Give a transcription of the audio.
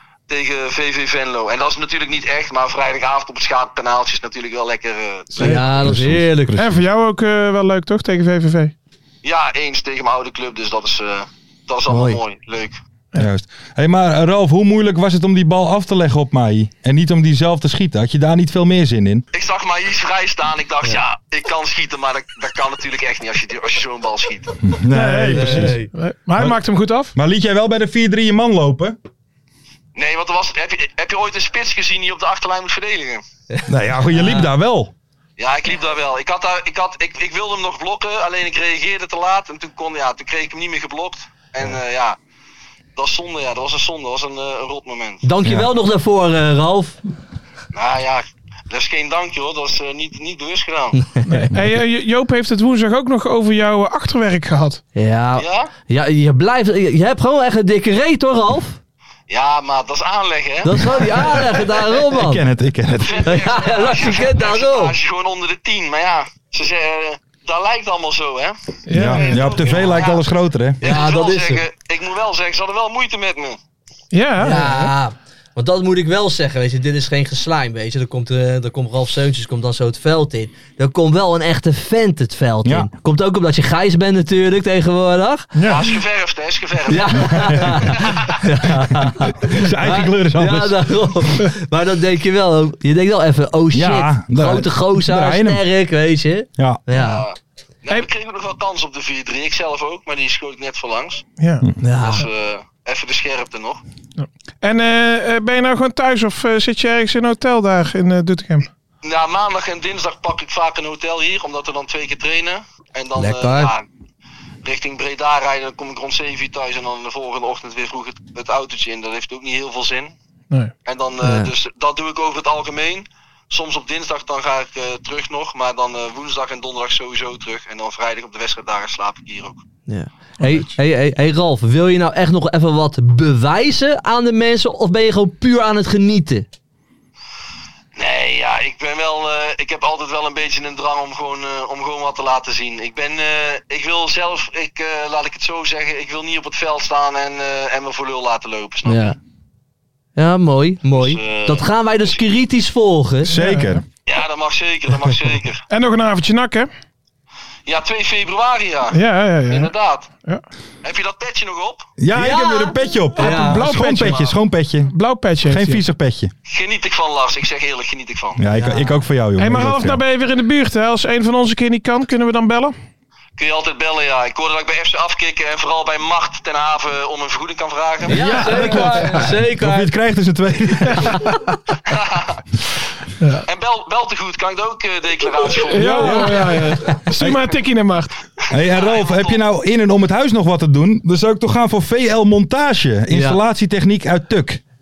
tegen VV Venlo. En dat is natuurlijk niet echt, maar vrijdagavond op het schaapkanaaltje is natuurlijk wel lekker. eh, Ja, dat is heerlijk. En voor jou ook eh, wel leuk toch, tegen VVV? ja, eens tegen mijn oude club, dus dat is, eh, dat is allemaal Mooi. mooi. Leuk. Juist. hey, maar eh, Ralf, hoe moeilijk was het om die bal af te leggen op Mai? En niet om die zelf te schieten? Had je daar niet veel meer zin in? Ik zag maar iets vrij staan. Ik dacht, ja, ik kan schieten, maar dat, dat kan natuurlijk echt niet als je, die- als je zo'n bal schiet. Nee, precies. Maar hij maakt hem goed af. Maar liet jij wel bij de 4-3 je man lopen? Nee, want er was, heb, je, heb je ooit een spits gezien die op de achterlijn moet verdedigen? Nou ja, goed, je liep daar wel. Ja, ik liep daar wel. Ik, had daar, ik, had, ik, ik wilde hem nog blokken, alleen ik reageerde te laat. En toen, kon, ja, toen kreeg ik hem niet meer geblokt. En eh, ja, dat was zonde. Ja, dat was een zonde. Dat was een, eh, een rot moment. Dankjewel nog daarvoor, eh, Ralf. Nou ja, dat is geen dankje hoor. Dat is eh, niet, niet bewust gedaan. Hey, eh, Jo- Joop heeft het woensdag ook nog over jouw eh, achterwerk gehad. Ja, Ja? ja je, blijft, je, je hebt gewoon echt een dikke reet hoor, Ralf. Ja, maar dat is aanleggen hè. Dat is gewoon die aardige daarom, Ik man. ken het, ik ken het. Ja, ja, dat is je daarom. Als je gewoon onder de 10. Maar ja, ze zeggen, eh, dat lijkt allemaal zo hè. Ja, ja op tv lijkt alles groter, hè? Ik Ja, moet wel dat is zeggen, Ik moet wel zeggen, ze hadden wel moeite met me. Ja. Ja, want dat moet ik wel zeggen, weet je. Dit is geen geslijm, weet je. Dan komt, eh, dan komt Ralf Seuntjes komt dan zo het veld in. Dan komt wel een echte vent het veld Ja. in. Komt ook omdat je Gijs bent natuurlijk tegenwoordig. Ja, is geverfd hè, is geverfd. Ja, Zijn eigen kleur is ja anders. daarom. Maar dan denk je wel, je denkt wel even, oh shit, Ja, daar- grote gozer, daar heen hem. sterk, weet je. Ja, Ja, Nee, we kregen nog wel kans op de 4-3. Ik zelf ook, maar die schoot ik net voor langs. Ja. ja. Dus eh, even de scherpte nog. En eh, eh, ben je nou gewoon thuis of eh, zit je ergens in een hotel daar in eh, Doetinchem? Na maandag en dinsdag pak ik vaak een hotel hier, omdat we dan twee keer trainen. En dan eh, Lekker. ja, richting Breda rijden, dan kom ik rond 7 uur thuis. En dan de volgende ochtend weer vroeg het, het autootje in. Dat heeft ook niet heel veel zin. Nee. En dan, eh, Ja. dus dat doe ik over het algemeen. Soms op dinsdag dan ga ik eh, terug nog, maar dan eh, woensdag en donderdag sowieso terug. En dan vrijdag op de wedstrijddagen slaap ik hier ook. ja. Hey, hey, hey, hey Ralf, wil je nou echt nog even wat bewijzen aan de mensen of ben je gewoon puur aan het genieten? Nee, ja, ik ben wel. eh, ik heb altijd wel een beetje een drang om gewoon, eh, om gewoon wat te laten zien. Ik ben. eh, ik wil zelf. Ik, eh, laat ik het zo zeggen. Ik wil niet op het veld staan en, eh, en me voor lul laten lopen. Snap je? Ja. Ja. Ja, mooi, mooi. Dus, eh, dat gaan wij dus kritisch volgen. zeker. dat mag zeker. Dat mag zeker. En nog een avondje nakken. Ja, 2 februari, ja. Ja, ja, ja. Inderdaad. Ja. Heb je dat petje nog op? Ja, ik Ja. heb weer een petje op. Ja. Een blauw Schoon schoon petje, petje. schoon petje. Blauw petje. heeft Geen hij. viezig petje. Geniet ik van, Lars. Ik zeg eerlijk, geniet ik van. Ja, ik, ik ook voor jou, jongen. Hé, maar Ik ook Ralf, voor nou jou. ben je weer in de buurt. Hè? Als een van onze keer niet kan, kunnen we dan bellen? Kun je altijd bellen, ja. Ik hoorde dat ik bij FC afkikken en vooral bij Macht ten Haven om een vergoeding kan vragen. Ja, zeker. Of je zeker. het krijgt is een tweede. En bel, bel te goed, kan ik er ook eh, declaratie voor? Ja, ja, ja. ja. Stuur maar een tikkie naar Mart. Hey, en Ralf, heb je nou in en om het huis nog wat te doen? Dan zou ik toch gaan voor VL Montage. Installatietechniek uit Tuk.